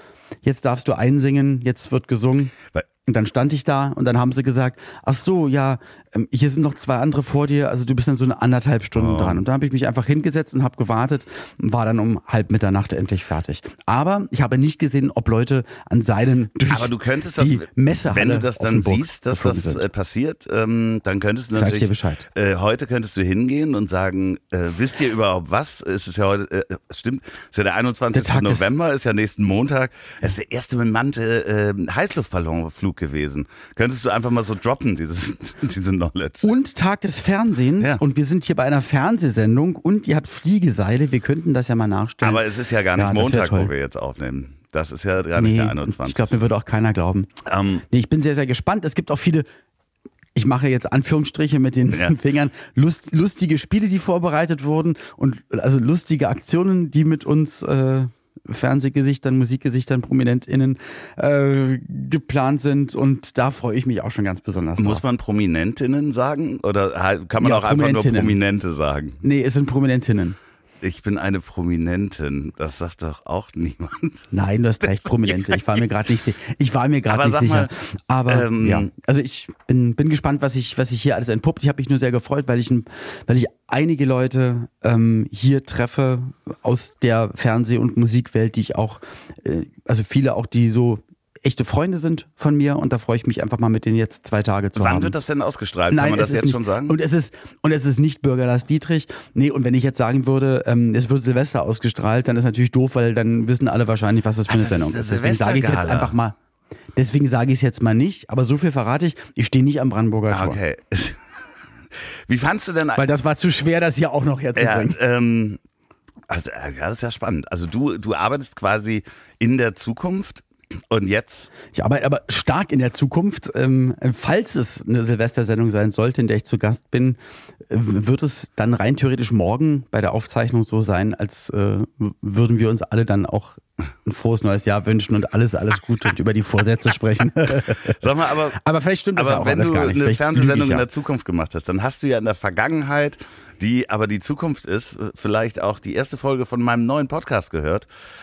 jetzt darfst du einsingen, jetzt wird gesungen. Und dann stand ich da und dann haben sie gesagt, ach so, ja, ähm, hier sind noch zwei andere vor dir, also du bist dann so eine anderthalb Stunden oh. dran. Und da habe ich mich einfach hingesetzt und habe gewartet und war dann um halb Mitternacht endlich fertig. Aber ich habe nicht gesehen, ob Leute an Seilen durch Aber du könntest die das, Messe wenn du das dann siehst, dass das sind. Äh, passiert, ähm, dann könntest du natürlich, dir Bescheid. Äh, heute könntest du hingehen und sagen, äh, wisst ihr überhaupt was? Es ist ja heute, äh, stimmt, es ist ja der 21. Der November, ist, ist, ja nächsten Montag. Es ist der erste bemannte äh, Heißluftballonflug gewesen. Könntest du einfach mal so droppen, dieses, diese Knowledge. Und Tag des Fernsehens. Ja. Und wir sind hier bei einer Fernsehsendung und ihr habt Fliegeseile. Wir könnten das ja mal nachstellen. Aber es ist ja gar nicht ja, Montag, wo wir jetzt aufnehmen. Das ist ja gar nicht nee, der 21. Ich glaube, mir würde auch keiner glauben. Ähm, nee, ich bin sehr, sehr gespannt. Es gibt auch viele ich mache jetzt Anführungsstriche mit den ja. Fingern, Lust, lustige Spiele, die vorbereitet wurden und also lustige Aktionen, die mit uns äh, Fernsehgesichtern, Musikgesichtern, ProminentInnen äh, geplant sind und da freue ich mich auch schon ganz besonders drauf. Muss man ProminentInnen sagen oder kann man ja, auch einfach nur Prominente sagen? Nee, es sind ProminentInnen ich bin eine Prominentin. Das sagt doch auch niemand. Nein, du hast recht, Prominente. Ich war mir gerade nicht, ich war mir gerade nicht sicher. Mal, Aber ähm, ja, also ich bin, bin gespannt, was ich, was ich hier alles entpuppt. Ich habe mich nur sehr gefreut, weil ich, weil ich einige Leute ähm, hier treffe aus der Fernseh- und Musikwelt, die ich auch, äh, also viele auch, die so echte Freunde sind von mir und da freue ich mich einfach mal mit denen jetzt zwei Tage zu Wann haben. Wann wird das denn ausgestrahlt? Nein, Kann man das jetzt nicht, schon sagen? Und es ist und es ist nicht Bürger Lars Dietrich. Nee, und wenn ich jetzt sagen würde, ähm, es wird Silvester ausgestrahlt, dann ist natürlich doof, weil dann wissen alle wahrscheinlich, was das für eine Sendung ist. Deswegen sage ich es jetzt einfach mal. Deswegen sage ich es jetzt mal nicht, aber so viel verrate ich, ich stehe nicht am Brandenburger Tor. Okay. Wie fandst du denn Weil das war zu schwer, das hier auch noch herzubringen. Ja, ähm, also, ja, das ist ja spannend. Also du, du arbeitest quasi in der Zukunft und jetzt? Ich arbeite aber stark in der Zukunft. Ähm, falls es eine Silvestersendung sein sollte, in der ich zu Gast bin, äh, wird es dann rein theoretisch morgen bei der Aufzeichnung so sein, als äh, würden wir uns alle dann auch ein frohes neues Jahr wünschen und alles, alles Gute und über die Vorsätze sprechen. Sag mal, aber, aber vielleicht stimmt das aber ja auch wenn du gar nicht. eine Fernsehsendung in der Zukunft gemacht hast, dann hast du ja in der Vergangenheit, die aber die Zukunft ist, vielleicht auch die erste Folge von meinem neuen Podcast gehört.